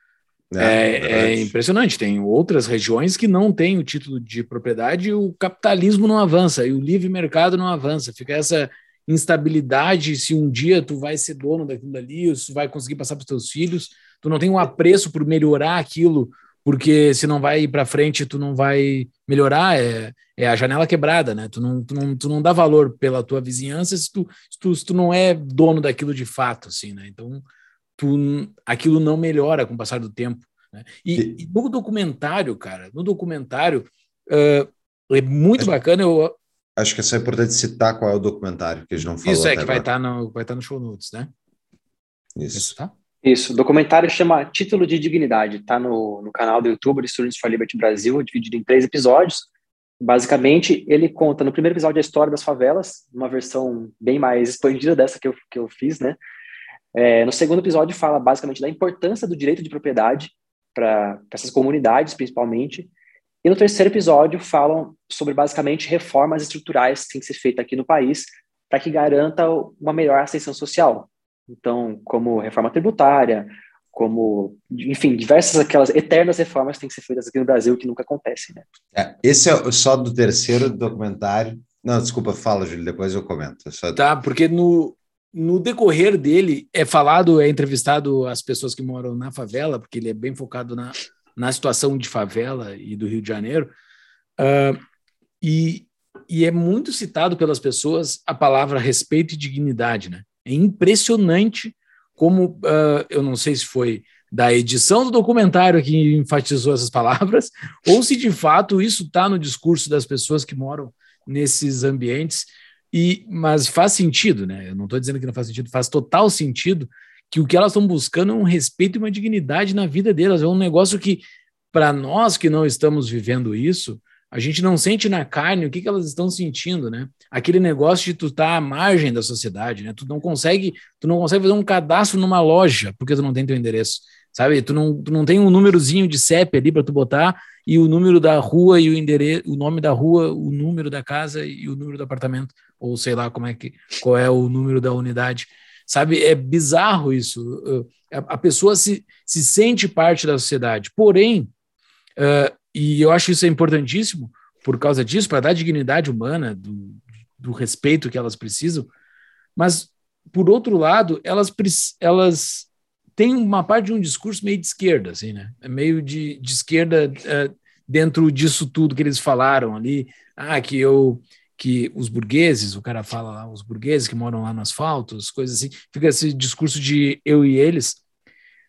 É, é, é, impressionante. Tem outras regiões que não têm o título de propriedade e o capitalismo não avança, e o livre mercado não avança. Fica essa instabilidade se um dia tu vai ser dono daquilo dali, ou se vai conseguir passar para os teus filhos. Tu não tem um apreço por melhorar aquilo, porque se não vai ir para frente, tu não vai melhorar. É, é a janela quebrada, né? Tu não, tu, não, tu não dá valor pela tua vizinhança se tu, se tu, se tu não é dono daquilo de fato, assim, né? Então tu, aquilo não melhora com o passar do tempo. Né? E, e, no documentário, cara, no documentário, uh, é muito acho, bacana. Eu, acho que é só importante citar qual é o documentário que a gente não falou. Isso é, que vai estar, tá no, vai estar tá no show notes, né? Isso. Isso, tá? Isso, o documentário chama Título de Dignidade, está no, no canal do YouTube de Students for Liberty Brasil, dividido em três episódios. Basicamente, ele conta no primeiro episódio a história das favelas, uma versão bem mais expandida dessa que eu, que eu fiz, né? É, no segundo episódio fala basicamente da importância do direito de propriedade para essas comunidades, principalmente. E no terceiro episódio falam sobre basicamente reformas estruturais que têm que ser feitas aqui no país para que garanta uma melhor ascensão social. Então, como reforma tributária, como, enfim, diversas aquelas eternas reformas que têm que ser feitas aqui no Brasil que nunca acontecem, né? É, esse é só do terceiro documentário. Não, desculpa, fala, Júlio, depois eu comento. Só... Tá, porque no, no decorrer dele é falado, é entrevistado as pessoas que moram na favela, porque ele é bem focado na, na situação de favela e do Rio de Janeiro. Uh, e, e é muito citado pelas pessoas a palavra respeito e dignidade, né? É impressionante como, uh, eu não sei se foi da edição do documentário que enfatizou essas palavras, ou se de fato isso está no discurso das pessoas que moram nesses ambientes. E, mas faz sentido, né? Eu não estou dizendo que não faz sentido, faz total sentido que o que elas estão buscando é um respeito e uma dignidade na vida delas. É um negócio que, para nós que não estamos vivendo isso, a gente não sente na carne o que, que elas estão sentindo, né? Aquele negócio de tu estar tá à margem da sociedade, né? Tu não consegue, tu não consegue fazer um cadastro numa loja porque tu não tem teu endereço, sabe? Tu não, tu não tem um númerozinho de CEP ali para tu botar e o número da rua e o endereço, o nome da rua, o número da casa e o número do apartamento ou sei lá como é que qual é o número da unidade, sabe? É bizarro isso. A pessoa se, se sente parte da sociedade, porém uh, e eu acho isso é importantíssimo por causa disso, para dar dignidade humana, do, do respeito que elas precisam. Mas, por outro lado, elas, elas têm uma parte de um discurso meio de esquerda, assim, né? É meio de, de esquerda é, dentro disso tudo que eles falaram ali. Ah, que eu que os burgueses, o cara fala lá, os burgueses que moram lá no asfalto, as coisas assim, fica esse discurso de eu e eles.